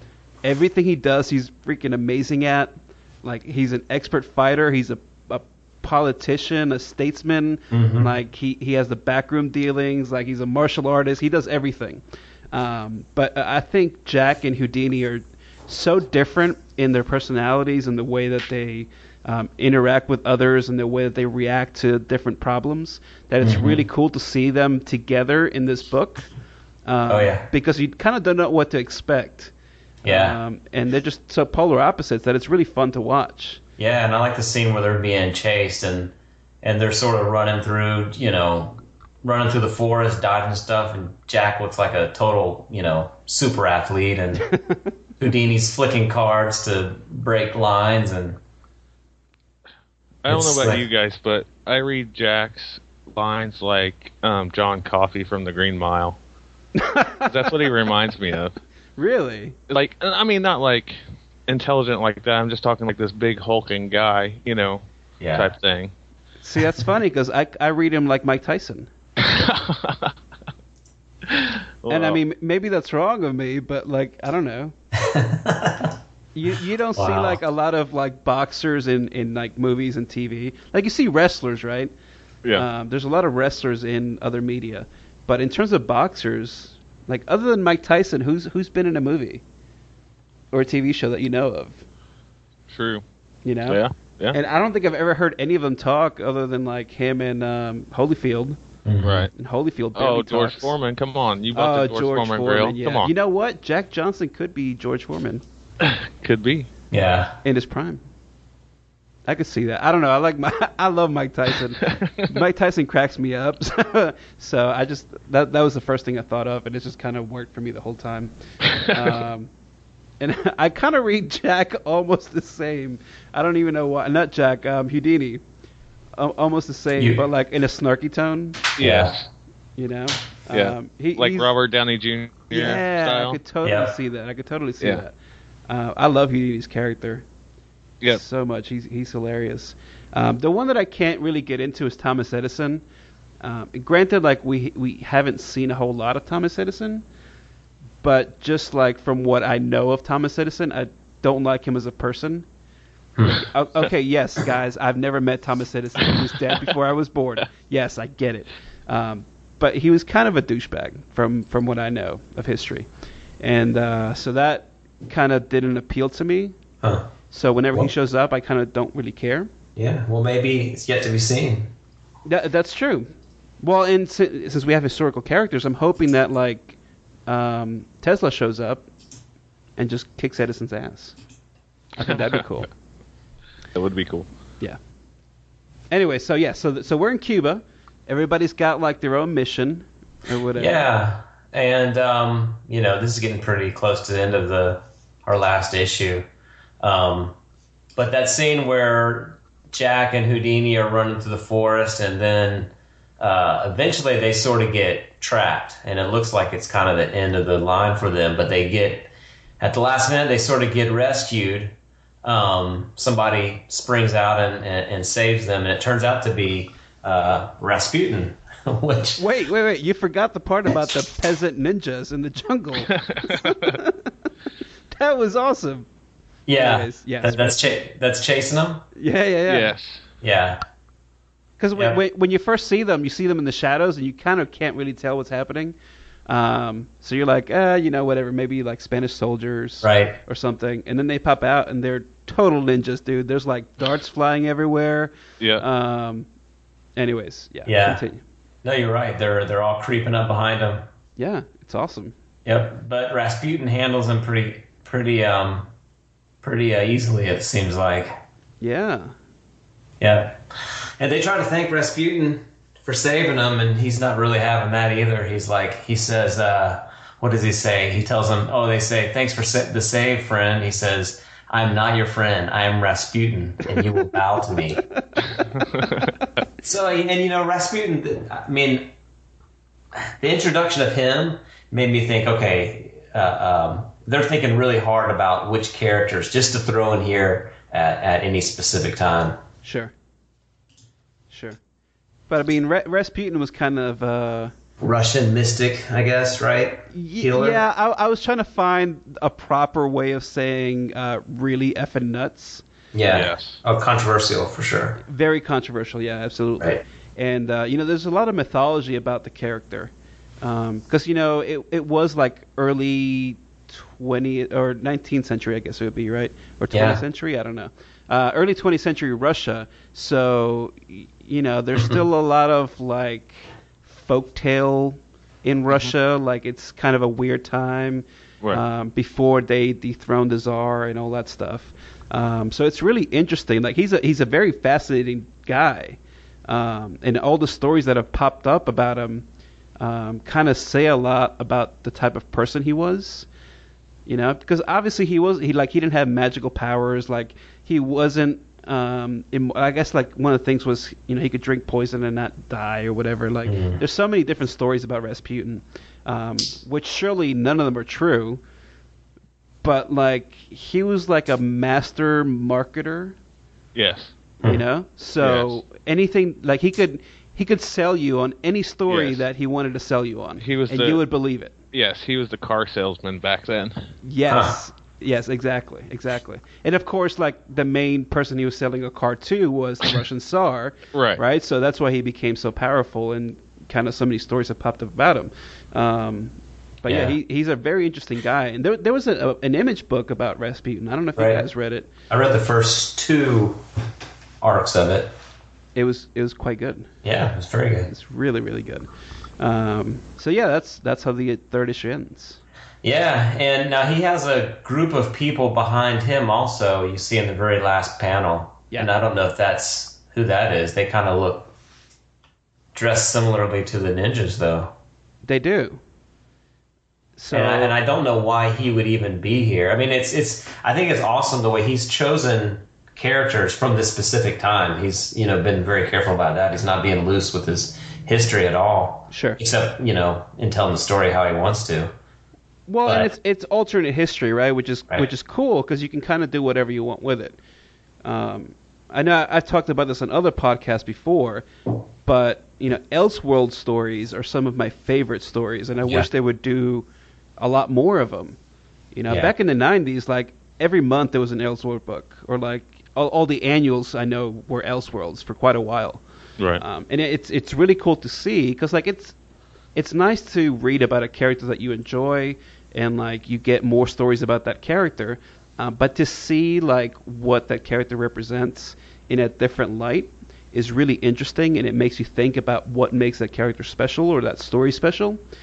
Everything he does, he's freaking amazing at. Like he's an expert fighter. He's a, a politician, a statesman. Like he, he has the backroom dealings. Like he's a martial artist. He does everything. Um, but I I think Jack and Houdini are so different in their personalities and the way that they um, interact with others and the way that they react to different problems that it's really cool to see them together in this book. Um, Oh, yeah. Because you kind of don't know what to expect. Yeah. Um, and they're just so polar opposites that it's really fun to watch. Yeah, and I like the scene where they're being chased and and they're sort of running through, you know, running through the forest, dodging stuff, and Jack looks like a total, you know, super athlete, and Houdini's flicking cards to break lines, and I don't know It's about like- you guys, but I read Jack's lines like um, John Coffey from The Green Mile. 'Cause That's what he reminds me of. Really? Like, and I mean, not like intelligent like that. I'm just talking like this big hulking guy, you know, yeah, type thing. See, that's funny because I, I read him like Mike Tyson. and I Well, mean, maybe that's wrong of me, but like, I don't know. you you don't see Wow. like a lot of like boxers in in like movies and TV. Like you see wrestlers, right? yeah, Um, there's a lot of wrestlers in other media, but in terms of boxers, like other than Mike Tyson, who's who's been in a movie or a TV show that you know of? true. You know. Yeah, yeah, And I don't think I've ever heard any of them talk other than like him and um, Holyfield. Mm-hmm. right. And Holyfield. barely Oh, George talks. Foreman, come on! You bought Oh, the George, George Foreman, grill. yeah. Come on, You know what? Jack Johnson could be George Foreman. could be. yeah, in his prime. I could see that. I don't know. I like my. I love Mike Tyson. Mike Tyson cracks me up. so I just that that was the first thing I thought of, and it just kind of worked for me the whole time. Um, and I kind of read Jack almost the same. I don't even know why. Not Jack. Um, Houdini. Al- almost the same, You- but like in a snarky tone. Yes, You know. yeah, Um, he, like he's- Robert Downey Jr. Yeah, style. I could totally Yeah. see that. I could totally see Yeah. that. Uh, I love Houdini's character yeah, so much. He's he's hilarious. Um, the one that I can't really get into is Thomas Edison. Um, and granted, like we we haven't seen a whole lot of Thomas Edison, but just like from what I know of Thomas Edison, I don't like him as a person. O- okay, yes, guys, I've never met Thomas Edison. He was dead before I was born. Yes, I get it. Um, but he was kind of a douchebag from from what I know of history, and uh, so that kind of didn't appeal to me. huh. So whenever he Well- shows up, I kind of don't really care. yeah. Well, maybe it's yet to be seen. That, that's true. Well, and si- since we have historical characters, I'm hoping that like um, Tesla shows up and just kicks Edison's ass. I think that'd be cool. that would be cool. Yeah. Anyway, so yeah, so th- so we're in Cuba. Everybody's got like their own mission or whatever. Yeah, and um, you know this is getting pretty close to the end of the our last issue, um, but that scene where Jack and Houdini are running through the forest, and then uh, eventually they sort of get trapped, and it looks like it's kind of the end of the line for them. But they get at the last minute they sort of get rescued. Um, somebody springs out and, and, and saves them, and it turns out to be uh, Rasputin, which Wait, wait, wait! You forgot the part about the peasant ninjas in the jungle. that was awesome. Yeah, Anyways, yeah. That- that's cha- that's chasing them. Yeah, yeah, yeah. Yes, Yeah, Because when, Yeah. when, when you first see them, you see them in the shadows, and you kind of can't really tell what's happening. Um, so you're like, uh, you know, whatever. Maybe like Spanish soldiers, right. or something. And then they pop out, and they're total ninjas, dude. There's like darts flying everywhere. yeah. Um, anyways, yeah. Yeah. Continue. No, you're right. They're they're all creeping up behind them. Yeah, it's awesome. Yep. But Rasputin handles them pretty pretty um pretty uh, easily. It seems like. Yeah. Yeah. And they try to thank Rasputin for saving them, and he's not really having that either. He's like, he says, uh, what does he say? He tells them, oh, they say, thanks for sa- the save, friend. He says, I'm not your friend. I am Rasputin, and you will bow to me. So and you know Rasputin. I mean, the introduction of him made me think. Okay, uh, um, they're thinking really hard about which characters just to throw in here at, at any specific time. Sure. Sure. But I mean, Ra- Rasputin was kind of. Uh, Russian mystic, I guess, right? y- yeah, I, I was trying to find a proper way of saying uh, really effing nuts. Yeah. Yes. Oh, controversial for sure. Very controversial, yeah, absolutely. Right. And uh, you know, there's a lot of mythology about the character because you know it it was like early 20th or 19th century, I guess it would be right or 20th Yeah. century, I don't know. Uh, early 20th century Russia, so y- you know there's still a lot of like folktale in Mm-hmm. Russia, like it's kind of a weird time Right. um, before they dethroned the czar and all that stuff. Um, so it's really interesting. Like he's a he's a very fascinating guy, um, and all the stories that have popped up about him um, kind of say a lot about the type of person he was. You know, because obviously he was he like he didn't have magical powers. Like he wasn't. Um, im- I guess like one of the things was you know he could drink poison and not die or whatever. Like there's so many different stories about Rasputin, um, which surely none of them are true. But like he was like a master marketer Yes. you know so anything like he could he could sell you on any story Yes. that he wanted to sell you on He was and the- you would believe it Yes, he was the car salesman back then. yes yes exactly exactly and of course like the main person he was selling a car to was the russian tsar Right. right so that's why he became so powerful and kind of so many stories have popped up about him um but yeah, Yeah. he, he's a very interesting guy, and there, there was a, an image book about Rasputin. I don't know if you Right. guys read it. I read the first two arcs of it. It was it was quite good. Yeah, it was very good. It's really, really good. Um, so yeah, that's that's how the third issue ends. Yeah, and now he has a group of people behind him also, you see in the very last panel. Yeah. And I don't know if that's who that is. They kind of look dressed similarly to the ninjas, though. They do. So and, I, and I don't know why he would even be here. I mean, it's it's. I think it's awesome the way he's chosen characters from this specific time. He's you know been very careful about that. He's not being loose with his history at all, sure. except you know in telling the story how he wants to. Well, but- and it's it's alternate history, right? Which is Right. which is cool because you can kind of do whatever you want with it. Um, I know I- I've talked about this on other podcasts before, but you know, Elseworld stories are some of my favorite stories, and I Yeah. wish they would do a lot more of them. You know, Yeah. back in the '90s, like every month there was an Elseworld book, or like all, all the annuals I know were Elseworlds for quite a while. Right. Um, and it- it's it's really cool to see because like it's it's nice to read about a character that you enjoy and like you get more stories about that character, um, but to see like what that character represents in a different light is really interesting and it makes you think about what makes that character special or that story special.